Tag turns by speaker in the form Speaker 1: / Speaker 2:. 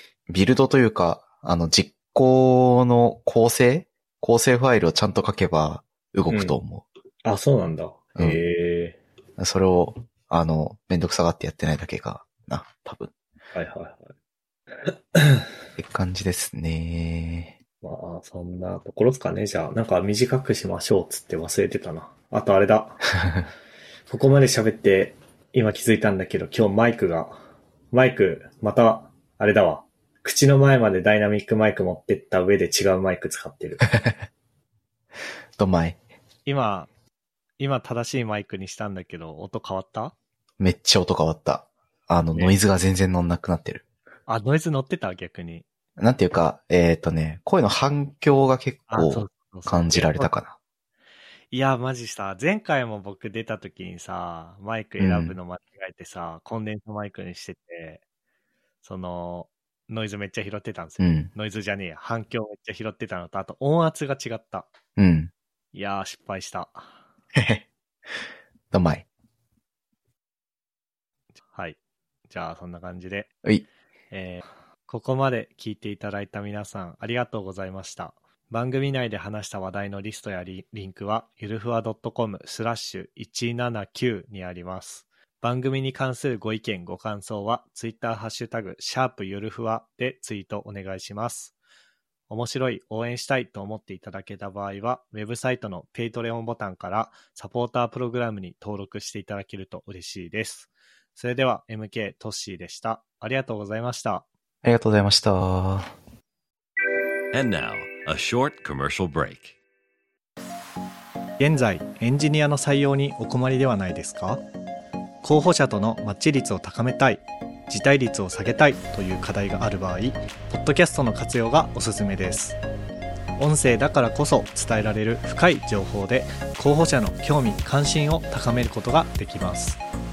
Speaker 1: ビルドというか、あの、実行の構成構成ファイルをちゃんと書けば動くと思
Speaker 2: あ、そうなんだ。
Speaker 1: うん
Speaker 2: へえ。
Speaker 1: う。それを、あの、めんどくさがってやってないだけかな、多分。
Speaker 2: はいはいはい。
Speaker 1: って感じですね。
Speaker 2: まあ、そんなところですかね。じゃあ、なんか短くしましょうっつって忘れてたな。あとあれ だ。ここまで喋って、今気づいたんだけど、今日マイクが、マイク、また、あれだわ。口の前までダイナミックマイク持ってった上で違うマイク使ってる。
Speaker 1: と前、
Speaker 2: 今、今正しいマイクにしたんだけど、音変わった
Speaker 1: めっちゃ音変わった。あの、
Speaker 2: ね
Speaker 1: ノイズが全然乗んなくなってる。
Speaker 2: あ、ノイズ乗ってた逆に。
Speaker 1: なんていうか、えっ、とね、声の反響が結構感じられたかな。
Speaker 2: いや、マジさ、前回も僕出た時にさ、マイク選ぶの間違えてさ、コンデンサマイクにしてて、その、ノイズめっちゃ拾ってたんです
Speaker 1: う
Speaker 2: よ。
Speaker 1: ん。
Speaker 2: ノイズじゃねえや、反響めっちゃ拾ってたのと、あと音圧が違った。
Speaker 1: うん。
Speaker 2: いやー、失敗した。
Speaker 1: へへ。うまい。
Speaker 2: はい。じゃあ、そんな感じで。
Speaker 1: うい。
Speaker 2: えーここまで聞いていただいた皆さん、ありがとうございました。番組内で話した話題のリストやリリンクは、ゆるふわ .com スラッシュ179にあります。番組に関するご意見、ご感想は、ツイッターハッシュタグ、シャープゆるふわでツイートお願いします。面白い、応援したいと思っていただけた場合は、ウェブサイトのペイトレオンボタンからサポータープログラムに登録していただけると嬉しいです。それでは MK トッシーでした。ありがとうございました。
Speaker 1: ありがとうございました。
Speaker 3: And now, a short commercial break.
Speaker 2: 現在エンジニアの採用にお困りではないですか候補者とのマッチ率を高めたい辞退率を下げたいという課題がある場合ポッドキャストの活用がおすすめです音声だからこそ伝えられる深い情報で候補者の興味関心を高めることができます